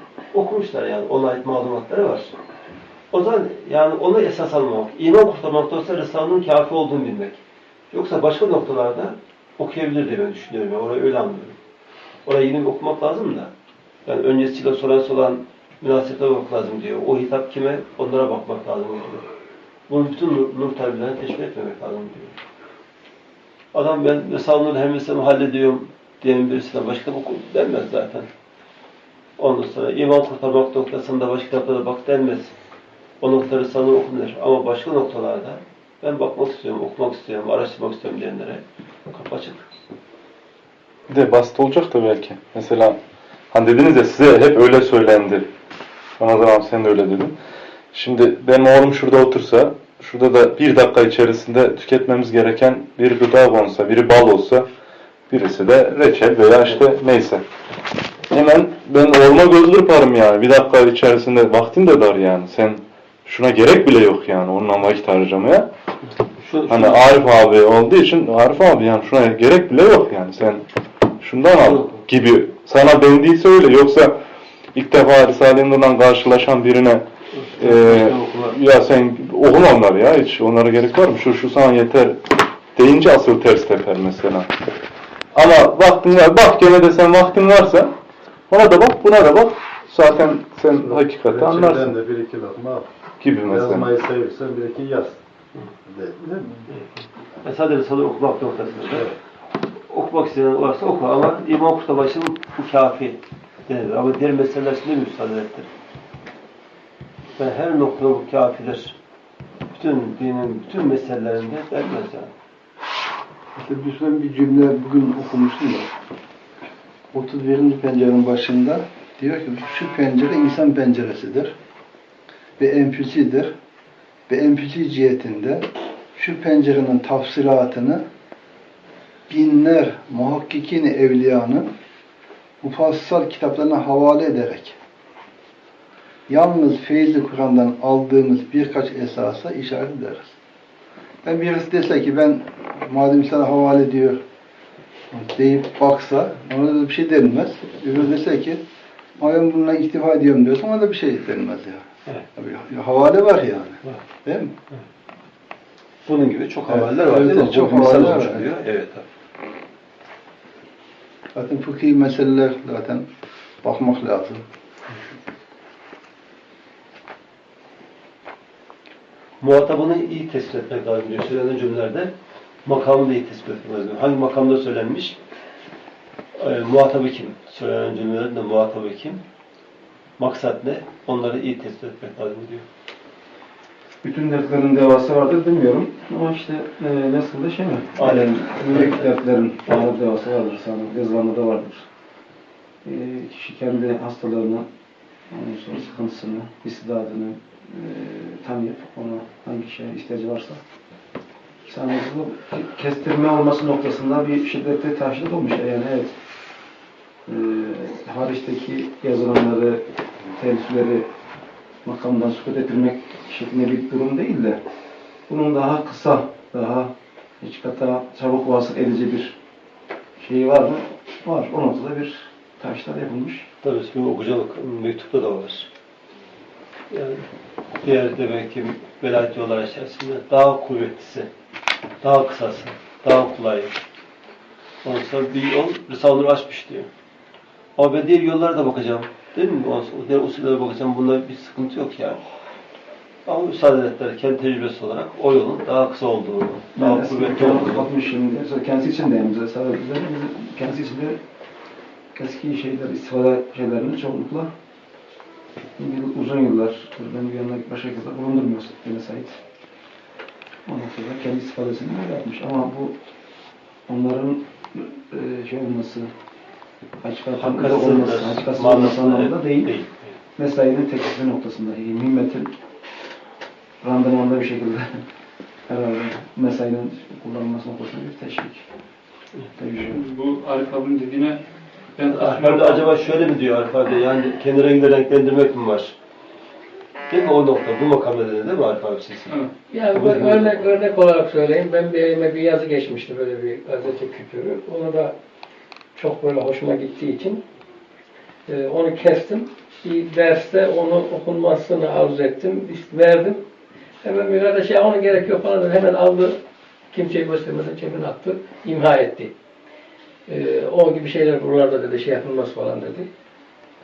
Okumuşlar yani ona ait malumatları var. O zaman yani onu esas almamak, iman kurtarmakta olsa Risale'nin kafi olduğunu bilmek. Yoksa başka noktalarda okuyabilir diye ben düşünüyorum. Yani orayı öyle anlıyorum. Orayı yine okumak lazım da. Yani öncesiyle sonrası olan münasebete bakmak lazım diyor. O hitap kime? Onlara bakmak lazım diyor. Bunun bütün nur, nur talebelerini teşvik etmemek lazım diyor. Adam ben Risale'nin her meselemi hallediyorum diyen birisine başka oku denmez zaten. Ondan sonra iman kurtarmak noktasında başka kitaplara bak denmez. O noktaları sana okunur. Ama başka noktalarda ben bakmak istiyorum, okumak istiyorum, araştırmak istiyorum diyenlere kapı açık. Bir de basit olacak da belki. Mesela hani dediniz ya size hep öyle söylendi. Ramazan abi sen de öyle dedin. Şimdi benim oğlum şurada otursa, şurada da bir dakika içerisinde tüketmemiz gereken bir gıda olsa, biri bal olsa, birisi de reçel veya işte neyse. Hemen ben oğluma göz kırparım yani. Bir dakika içerisinde vaktim de dar yani. Sen şuna gerek bile yok yani onunla vakit harcamaya. Şu, Hani Arif abi olduğu için Arif abi yani şuna gerek bile yok yani sen şundan al gibi sana bendiyse öyle yoksa ilk defa Risale-i Nur'la karşılaşan birine e, ya sen okuma onları ya hiç onlara gerek var mı? Şu şu sana yeter deyince asıl ters teper mesela. Ama vaktin var, bak gene de sen vaktin varsa ona da bak buna da bak zaten sen hakikati Reçelden anlarsın de bir iki lokma al. gibi mesela. Yazmayı seviyorsan bir iki yaz. Değil, değil mi? Sadece Risale okumak noktasında. Okumak isteyen varsa oku ama için bu kafi denilir. Ama diğer meseleler için de müsaade ettir. Ben her noktada bu kafidir. Bütün dinin bütün meselelerinde denmez yani. İşte bir bir cümle bugün okumuştum da. 31. pencerenin başında diyor ki şu pencere insan penceresidir ve enfüsidir ve enfüsi cihetinde şu pencerenin tafsilatını binler muhakkikin evliyanın mufassal kitaplarına havale ederek yalnız feyzi Kur'an'dan aldığımız birkaç esasa işaret ederiz. Ben birisi dese ki ben madem sana havale ediyor deyip baksa ona da bir şey denmez. Öbürü dese ki ama ben bununla iktifa ediyorum diyorsa ona da bir şey denmez ya. Evet. Ya havale var yani. Var. Değil mi? Bunun gibi çok Evet, havaller var evet, değil mi? evet, çok havaller var. diyor. Evet. tabii. Zaten fıkhi meseleler zaten bakmak lazım. Muhatabını iyi tespit etmek lazım diyor. Söylenen cümlelerde makamını da iyi tespit etmek lazım. Hangi makamda söylenmiş? E, muhatabı kim? Söylenen cümlelerin de muhatabı kim? Maksat ne? Onları iyi tespit etmek lazım diyor. Bütün dertlerin devası vardır demiyorum. Ama işte e, nasıl da şey mi? Alem, büyük dertlerin ağır devası vardır sanırım. Yazılanında da vardır. E, kişi kendi hastalığını, ondan sonra sıkıntısını, istidadını e, tanıyıp ona hangi şeye ihtiyacı varsa sanırım kestirme olması noktasında bir şiddetli taşlık olmuş. Yani evet e, hariçteki yazılanları, temsilleri makamdan sukut ettirmek şeklinde bir durum değil de bunun daha kısa, daha hakikata çabuk vasıl edici bir şeyi var mı? Var. O noktada bir taşlar yapılmış. Tabii şimdi okucalık mektupta da var. Yani diğer de belki velayet yollar içerisinde daha kuvvetlisi, daha kısası, daha kolayı. Ondan sonra bir yol Risale-i açmış diyor. Ama ben diğer yollara da bakacağım. Değil mi? Ondan sonra diğer usullere bakacağım. Bunda bir sıkıntı yok yani. Ama müsaade ettiler kendi tecrübesi olarak o yolun daha kısa olduğunu, daha Yani kuvvetli olduğunu. bakmış şimdi. Mesela kendisi için de bize değil, kendisi için de eski şeyler, istifade şeylerini çoğunlukla yıl- uzun yıllar ben bir yanına başka kızla bulundurmuyor Beni Said. O noktada kendi istifadesini yapmış. Ama bu onların e, şey olması, hakikatin uzak olması, hakikatsız olması anlamında değil. değil. Mesainin teklifi noktasında, himmetin randımanlı bir şekilde herhalde mesainin kullanılması noktasında bir teşvik. Bu Arif abinin dediğine ben Arif abi acaba şöyle mi diyor Arif abi? Yani kendi rengini renklendirmek mi var? Değil mi o nokta? Bu makamda dedi değil mi Arif abi siz? Yani ben örnek, örnek olarak söyleyeyim. Ben bir elime bir yazı geçmişti böyle bir gazete küpürü. Onu da çok böyle hoşuma gittiği için e, onu kestim. Bir derste onu okunmasını arzu ettim. Verdim. Hemen bir kardeş ya ona gerek yok falan. Hemen aldı. Kimseye göstermeden cebine attı. imha etti. E, o gibi şeyler buralarda dedi şey yapılmaz falan dedi.